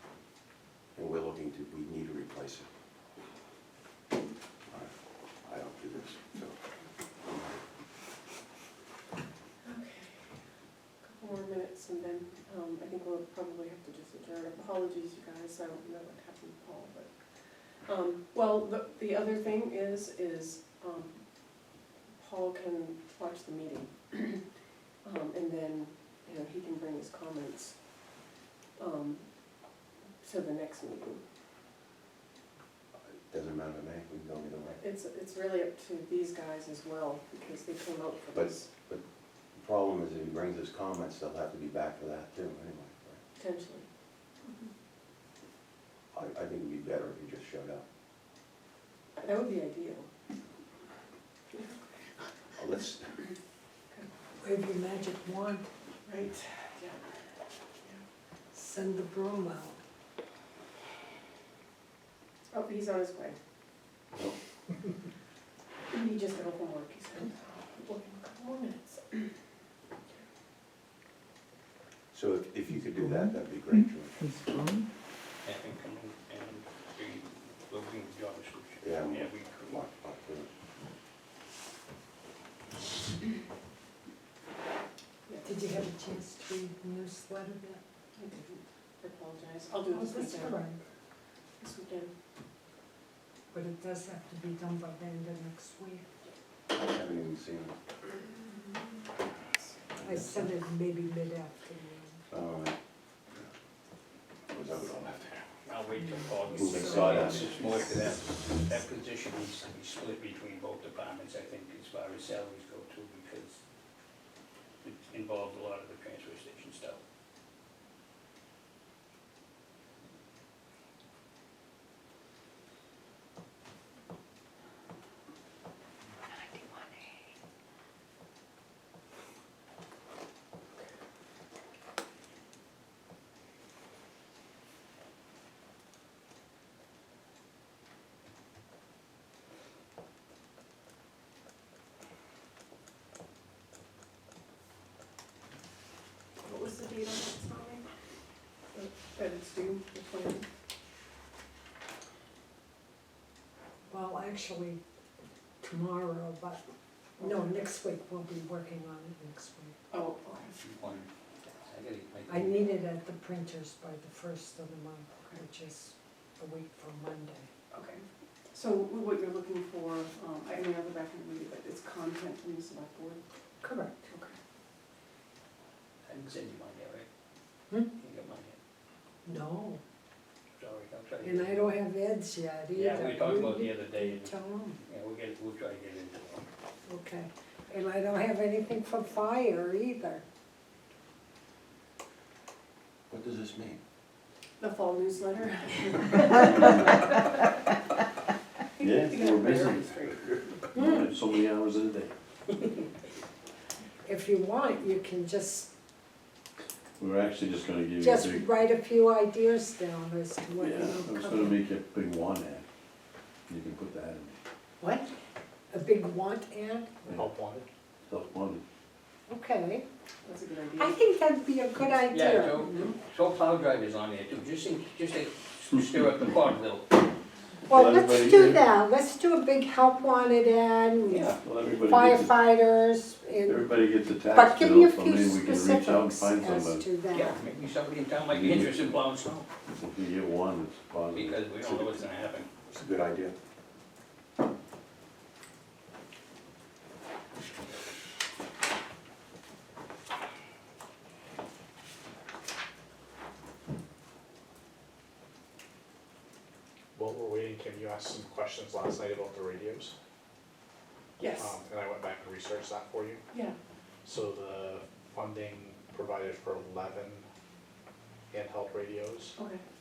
And we're looking to, we need to replace it. I- I don't do this, so. Okay. Couple more minutes and then, um, I think we'll probably have to just adjourn. Apologies, you guys, I don't know what happened to Paul, but, um, well, the, the other thing is, is, um, Paul can watch the meeting. Um, and then, you know, he can bring his comments, um, to the next meeting. Doesn't matter to me, we can go either way. It's, it's really up to these guys as well, because they came out for But- this, The problem is if he brings his comments, they'll have to be back for that too, anyway. potentially. right? I, I think it'd be better if he just showed up. That would be ideal. Oh, Let's, Wave your magic wand, Right, yeah. send the broom out. Oh, he's on his way. Nope. He just got home from work, he said. We'll give him a couple more minutes. so if, if you could do that, that'd be great, George. and come in and be looking at job description. Yeah. Yeah, we could. Mark, Mark, do it. Yeah. Did you have a chance to read the newsletter yet? I didn't. I apologize. I'll do it Oh, this that's all weekend. right. This weekend. But it does have to be done by the end of next week. uh, Haven't even seen it. I sent it maybe mid-afternoon. All right. uh, Was that what I left there? I'll wait till Paul. gets Moving back. sawdust. It's more to that, that position needs to be split between both departments, I think, as far as salaries go too, because it involved a lot of the transfer station stuff. What was the date on that, Tommy? That Uh, it's due, the twenty. Well, actually, tomorrow, but, no, next week, we'll be working on it next week. Oh, okay. One, I gotta make- I need it at the printers by the first of the month, which is a week from Monday. Okay. So what you're looking for, um, I mean, I'll go back and read it, but it's content from the select board. Correct. Okay. I didn't send you mine yet, right? Hmm? You got mine yet, No, sorry, I'll try. to and get I it. don't have Ed's yet either. Yeah, we talked about the other day, and, Tell him. yeah, we'll get, we'll try to get into it. Okay, and I don't have anything for fire either. What does this mean? The fall newsletter. Yeah, You got we're busy. priorities straight. Mm. So many hours in a day. If you want, you can just, We We're actually just gonna give you a just big, write a few ideas down as to what yeah, I you'll was gonna cover. make you a big one ad. You can put that in, What? A big want ad? Help wanted? self-funded. Okay, That's a good idea. I think that'd be a good Yeah, idea. Joe, Joe Plow Driver's on there too, just in, just to stir up the pot a little. Well, Let let's everybody do in. that, let's do a big help wanted ad, and Well, everybody gets, a- firefighters, and, everybody gets a but tax give me bill, a so few maybe we can reach out and specifics find as somebody. to that. Yeah, maybe somebody in town might be interested in plowing snow, If you get one, it's positive. because we don't know what's gonna happen. It's a good idea. While we're waiting, Kim, you asked some questions last night about the radios. Yes, um, And I went back and researched that for you. yeah. So the funding provided for eleven handheld radios Okay,